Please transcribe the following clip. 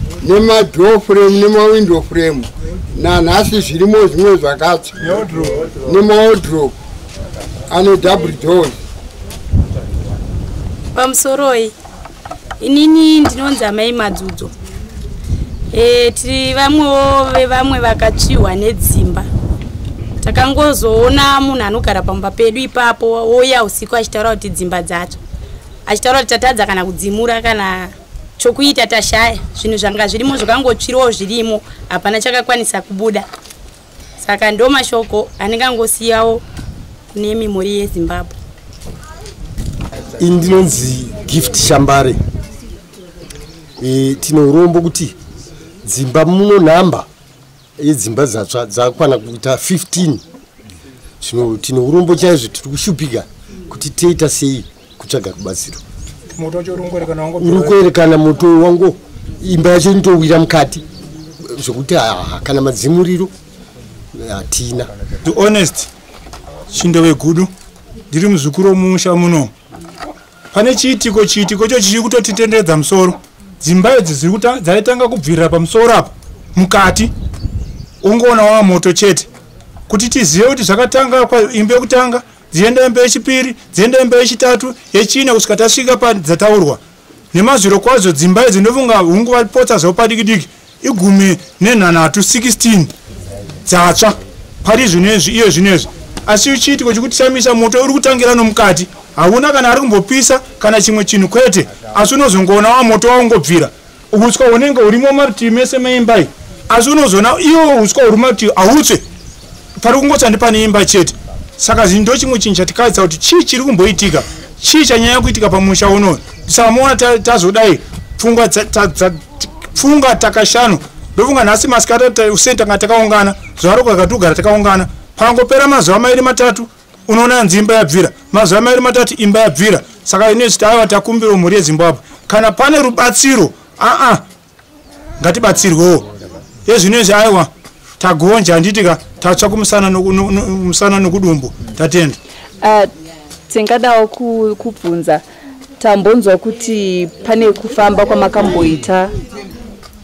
nemadhoo frame nemawindo frame nanhasi zvirimo zvimwe zvakatsva nemaodrop ane double doors pamusoroi inini ndinonzi amai madzudzo. E, tiri vamwewo vevamwe vakatsviwa nedzimba. Takangozoona munhu anogara pamba pedu ipapo ouya usiku achitaura kuti dzimba dzacho achitaura kuti tatadza kana kudzimura kana chokuita tashaya. Zvinhu zvanga zvirimo zvakangotsvirawo zvirimo hapana chakakwanisa kubuda. Saka ndo mashoko andingangosiyawo kune mimori yezimbabwe. Ini ndinonzi gift shambare. E, tine urombo kuti dzimba muno nhamba yedzimba dzatsva dzakwana kuita 15 zvino tine urombo chaizvo tiri kushupika kuti toita sei kutsvaga rubatsiro uri kuerekana moto wangu imba yacho initowira mukati. Zvokuti kana madzimuriro hatina. To honest chindove gudu ndiri muzukuru womumusha muno. Pane chiitiko chiitiko cho chichiri kutotitenderedza musoro? Dzimba idzi dzaitanga kubvirira pamusoro apa mukati. Ungoona wava moto chete. Kuti tizive kuti zvakatanga imba yekutanga dzienda imba yechipiri dzienda imba yechitatu yechina kusvika tasvika padzataurwa nemazviro kwazvo dzimba idzi ndofunga hungu vapotsa zvavo padiki diki igumi nenhanhatu 16 dzatsva. Pari zvinezvi iyo zvinezvi. Asi chiitiko chekuti chamisa moto uri kutangira nomukati hauna kana ari kumbopisa kana chimwe chinhu kwete asi unozongoona wa moto waungobvira uswa unenge urimo marutivi mese meimbai asi unozoona iwo uswa huri marutivi hautsve. Pari kungosandi pane imba chete saka zvinhu ndo chimwe chinhu chatikaitsa kuti chii chiri kumboitika? Chii chanyanya kuitika pamusha unoyu samaona tazodai pfungwa takashanu. Ndofunga nhasi masikati useni tanga takaungana zuva roko kakatogara takaungana. Pangopera mazuva mairi matatu unoona nzimba yabvira. Mazuva mairi matatu imba yabvira. Saka ine zvitaiwa takumbira mhuri yezimbabwe. Kana pane rubatsiro aa ngatibatsirwewo. Yezvinezvi aiwa tagonja handitika tatsva kumusana nokudumbu tatenda. Uh, tingadawo kubvunza tambonzwa kuti pane kufamba kwamakamboita.